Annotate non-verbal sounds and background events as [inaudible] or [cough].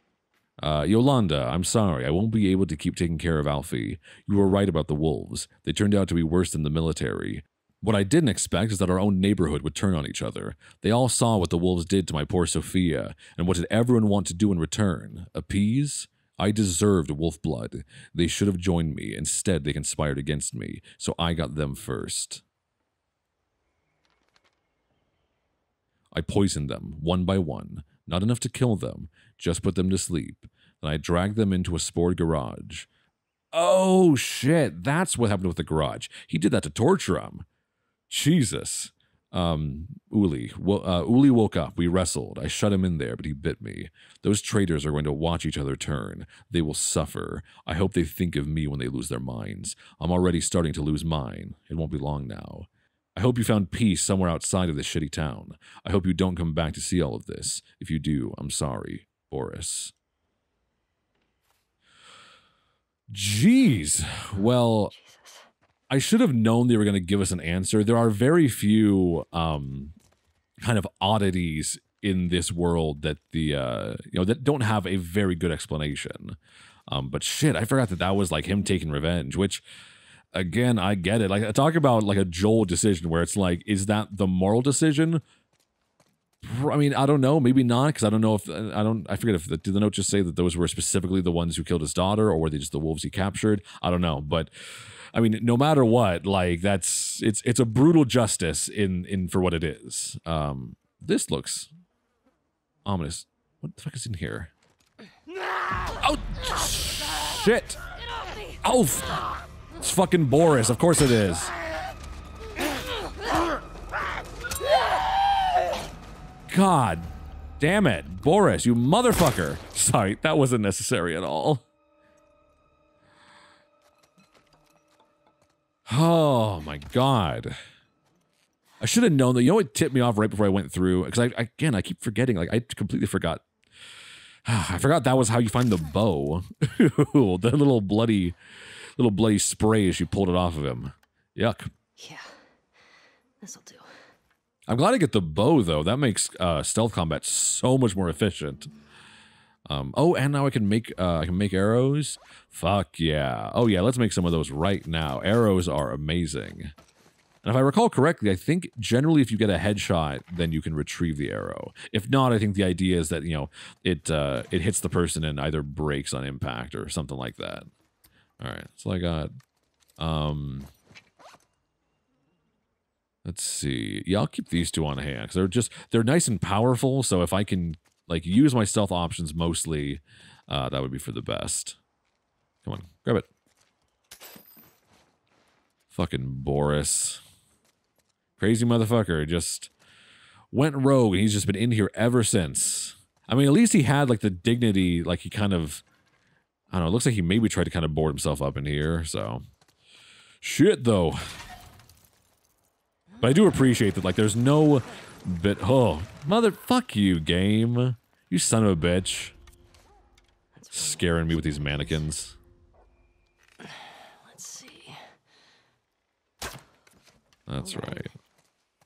Uh, Yolanda, I'm sorry, I won't be able to keep taking care of Alfie. You were right about the wolves. They turned out to be worse than the military. What I didn't expect is that our own neighborhood would turn on each other. They all saw what the wolves did to my poor Sophia, and what did everyone want to do in return? Appease? I deserved wolf blood. They should have joined me. Instead, they conspired against me, so I got them first. I poisoned them, one by one. Not enough to kill them, just put them to sleep. Then I dragged them into a spored garage. Oh, shit. That's what happened with the garage. He did that to torture him. Jesus. Um, Uli. Wo- uh, Uli woke up. We wrestled. I shut him in there, but he bit me. Those traitors are going to watch each other turn. They will suffer. I hope they think of me when they lose their minds. I'm already starting to lose mine. It won't be long now. I hope you found peace somewhere outside of this shitty town. I hope you don't come back to see all of this. If you do, I'm sorry. Boris. Jeez. Well. I should have known they were going to give us an answer. There are very few um, kind of oddities in this world that the uh, you know that don't have a very good explanation. Um, but shit, I forgot that that was like him taking revenge. Which, again, I get it. Like I talk about like a Joel decision where it's like, is that the moral decision? I mean, I don't know. Maybe not because I don't know if I don't. I forget if the, did the note just say that those were specifically the ones who killed his daughter, or were they just the wolves he captured? I don't know, but I mean, no matter what, like that's it's it's a brutal justice in in for what it is. Um, this looks ominous. What the fuck is in here? Oh shit! Oh, it's fucking Boris. Of course it is. God damn it, Boris, you motherfucker! Sorry, that wasn't necessary at all. Oh my god. I should have known that. You know what tipped me off right before I went through? Because I again I keep forgetting. Like I completely forgot. I forgot that was how you find the bow. [laughs] the little bloody, little bloody spray as you pulled it off of him. Yuck. Yeah. This'll do. I'm glad I get the bow though. That makes uh, stealth combat so much more efficient. Um, oh, and now I can make uh, I can make arrows. Fuck yeah! Oh yeah, let's make some of those right now. Arrows are amazing. And if I recall correctly, I think generally if you get a headshot, then you can retrieve the arrow. If not, I think the idea is that you know it uh, it hits the person and either breaks on impact or something like that. All right, so I got. Um, let's see. Yeah, I'll keep these two on hand because they're just they're nice and powerful. So if I can like use my stealth options mostly, uh, that would be for the best. Come on, grab it. Fucking Boris. Crazy motherfucker just went rogue and he's just been in here ever since. I mean, at least he had like the dignity, like he kind of I don't know, it looks like he maybe tried to kind of board himself up in here, so shit though. But I do appreciate that like there's no bit oh mother fuck you game. You son of a bitch. Scaring me with these mannequins. [sighs] Let's see. That's right.